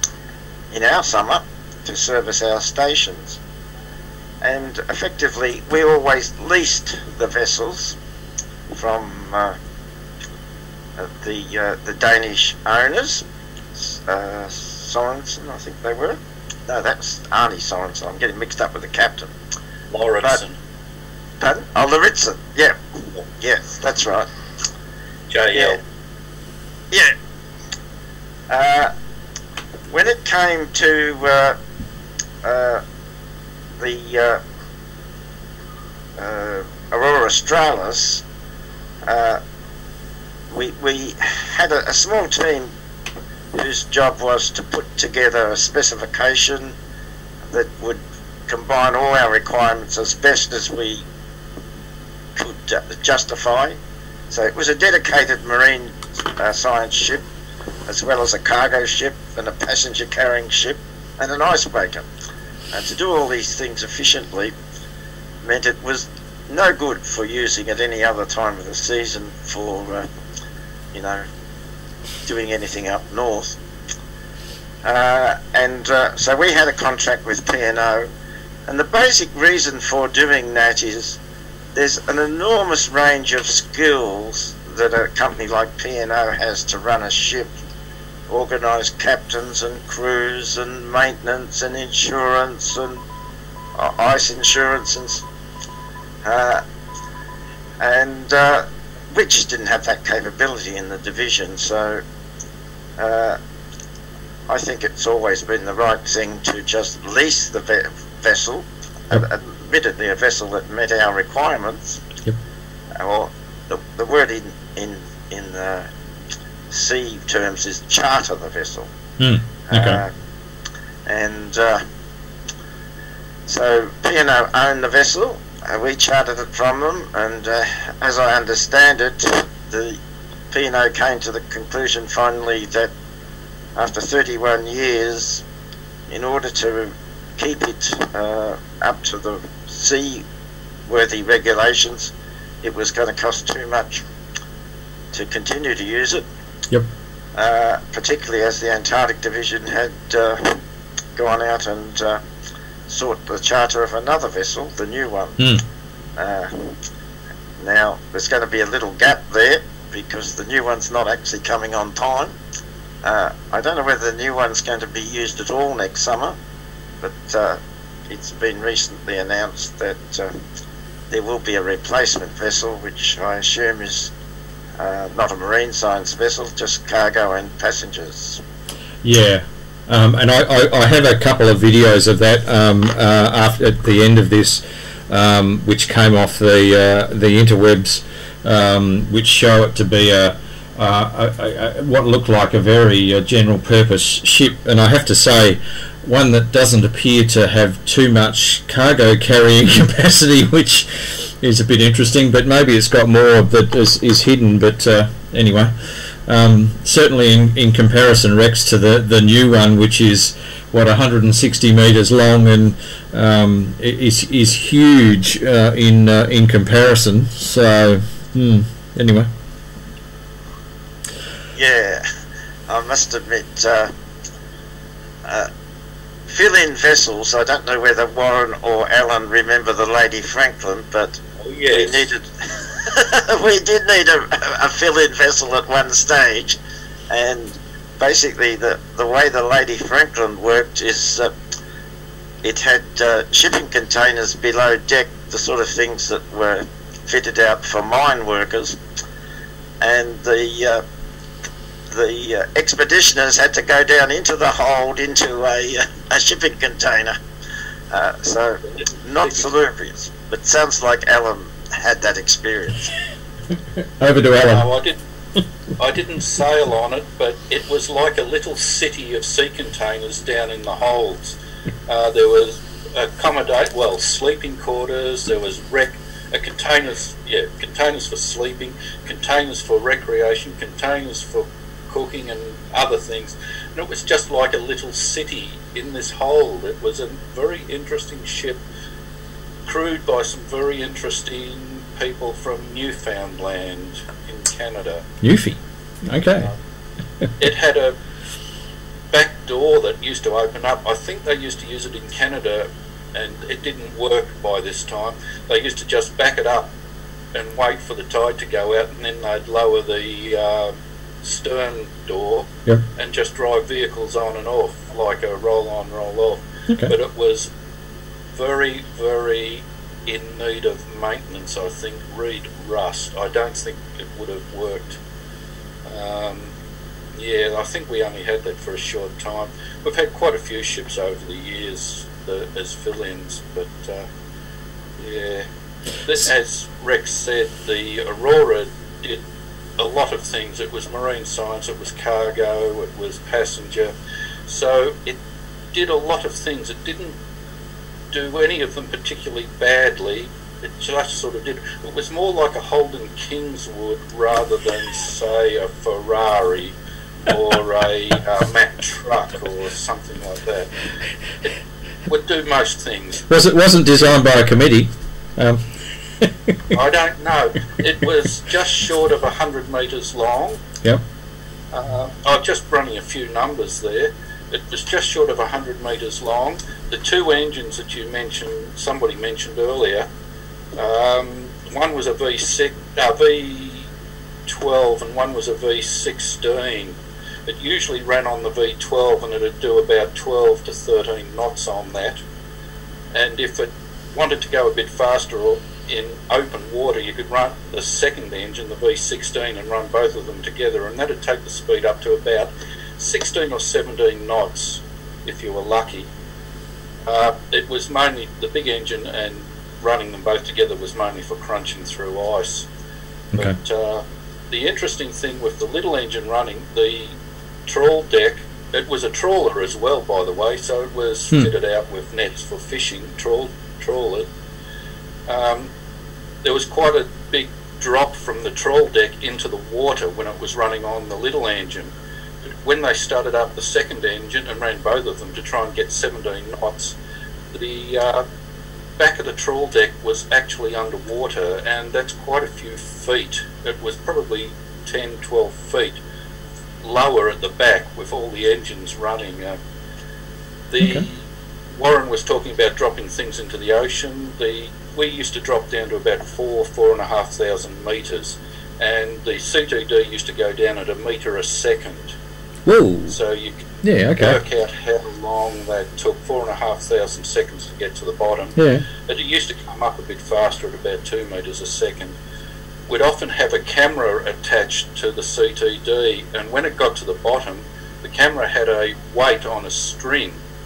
in our summer to service our stations. And effectively, we always leased the vessels from uh, the uh, the Danish owners, uh, Sorensen, I think they were. No, that's Arnie Sorensen. I'm getting mixed up with the captain. Lauritzen, Pardon? Oh, Lauritzen. Yeah, yes, that's right. JL. Yeah. Uh, when it came to uh, the uh, uh, Aurora Australis, uh, we, we had a, a small team whose job was to put together a specification that would combine all our requirements as best as we could uh, justify. So it was a dedicated marine uh, science ship, as well as a cargo ship and a passenger carrying ship and an icebreaker. And to do all these things efficiently meant it was no good for using at any other time of the season for, uh, you know, doing anything up north. Uh, and uh, so we had a contract with P&O, and the basic reason for doing that is there's an enormous range of skills that a company like P&O has to run a ship, organise captains and crews and maintenance and insurance and uh, ice insurance and uh, and uh, we just didn't have that capability in the division. So uh, I think it's always been the right thing to just lease the ve- vessel, yep. admittedly a vessel that met our requirements. Yep. Or the, the word in in in the sea terms is charter the vessel. Mm, okay. Uh, and uh, so P&O owned the vessel uh, we chartered it from them, and uh, as I understand it, the P&O came to the conclusion finally that after 31 years, in order to keep it uh, up to the seaworthy regulations, it was going to cost too much to continue to use it. Yep. Uh, particularly as the Antarctic Division had uh, gone out and uh, sought the charter of another vessel, the new one. Mm. Uh, now, there's going to be a little gap there because the new one's not actually coming on time. Uh, I don't know whether the new one's going to be used at all next summer, but uh, it's been recently announced that uh, there will be a replacement vessel, which I assume is uh, not a marine science vessel, just cargo and passengers. Yeah, um, and I, I, I, have a couple of videos of that um, uh, after, at the end of this, um, which came off the uh, the interwebs, um, which show it to be a, a, a, what looked like a very uh, general purpose ship. And I have to say, one that doesn't appear to have too much cargo carrying capacity, which is a bit interesting. But maybe it's got more that is, is hidden. But uh, anyway. Um, certainly, in, in comparison, Rex, to the, the new one, which is what 160 meters long and um, is is huge uh, in uh, in comparison. So, hmm, anyway. Yeah, I must admit, uh, uh fill-in vessels. I don't know whether Warren or Alan remember the Lady Franklin, but oh, yes. we needed. we did need a, a fill-in vessel at one stage, and basically the the way the Lady Franklin worked is uh, it had uh, shipping containers below deck, the sort of things that were fitted out for mine workers, and the uh, the uh, expeditioners had to go down into the hold into a, a shipping container. Uh, so not salubrious, but sounds like Alan had that experience. Over to Alan. No, I didn't. I didn't sail on it, but it was like a little city of sea containers down in the holds. Uh, there was accommodate, well, sleeping quarters. There was rec, uh, containers, yeah, containers for sleeping, containers for recreation, containers for cooking and other things. And it was just like a little city in this hold. It was a very interesting ship, crewed by some very interesting people from Newfoundland in Canada. Newfie, okay. Uh, it had a back door that used to open up. I think they used to use it in Canada, and it didn't work by this time. They used to just back it up and wait for the tide to go out, and then they'd lower the uh, stern door yep. and just drive vehicles on and off like a roll on, roll off. Okay. But it was very, very in need of maintenance, I think, read Rust. I don't think it would have worked. Um, yeah, I think we only had that for a short time. We've had quite a few ships over the years the, as fill-ins, but uh, yeah. This, as Rex said, the Aurora did a lot of things. It was marine science, it was cargo, it was passenger. So it did a lot of things. It didn't do any of them particularly badly. It just sort of did. It was more like a Holden Kingswood rather than, say, a Ferrari or a uh, Mack truck or something like that. It would do most things. Was it wasn't designed by a committee? Um. I don't know. It was just short of hundred metres long. Yep. Uh, I'm just running a few numbers there. It was just short of 100 metres long. The two engines that you mentioned, somebody mentioned earlier, um, one was a V6, uh, V12 and one was a V16. It usually ran on the V12 and it'd do about 12 to 13 knots on that. And if it wanted to go a bit faster or in open water, you could run the second engine, the V16, and run both of them together, and that'd take the speed up to about 16 or 17 knots if you were lucky. Uh, it was mainly the big engine and running them both together was mainly for crunching through ice. Okay. But uh, the interesting thing with the little engine running, the trawl deck, it was a trawler as well, by the way, so it was Hmm. fitted out with nets for fishing, trawl, trawler. Um, there was quite a big drop from the trawl deck into the water when it was running on the little engine. But when they started up the second engine and ran both of them to try and get 17 knots, the uh, back of the trawl deck was actually underwater, and that's quite a few feet. It was probably 10, 12 feet lower at the back with all the engines running. Uh, the Okay. Warren was talking about dropping things into the ocean. The we used to drop down to about four, four and a half thousand meters, and the CTD used to go down at a meter a second. Whoa. So you can Yeah. Okay. work out how long that took, four and a half thousand seconds to get to the bottom. Yeah. But it used to come up a bit faster at about two metres a second. We'd often have a camera attached to the CTD, and when it got to the bottom, the camera had a weight on a string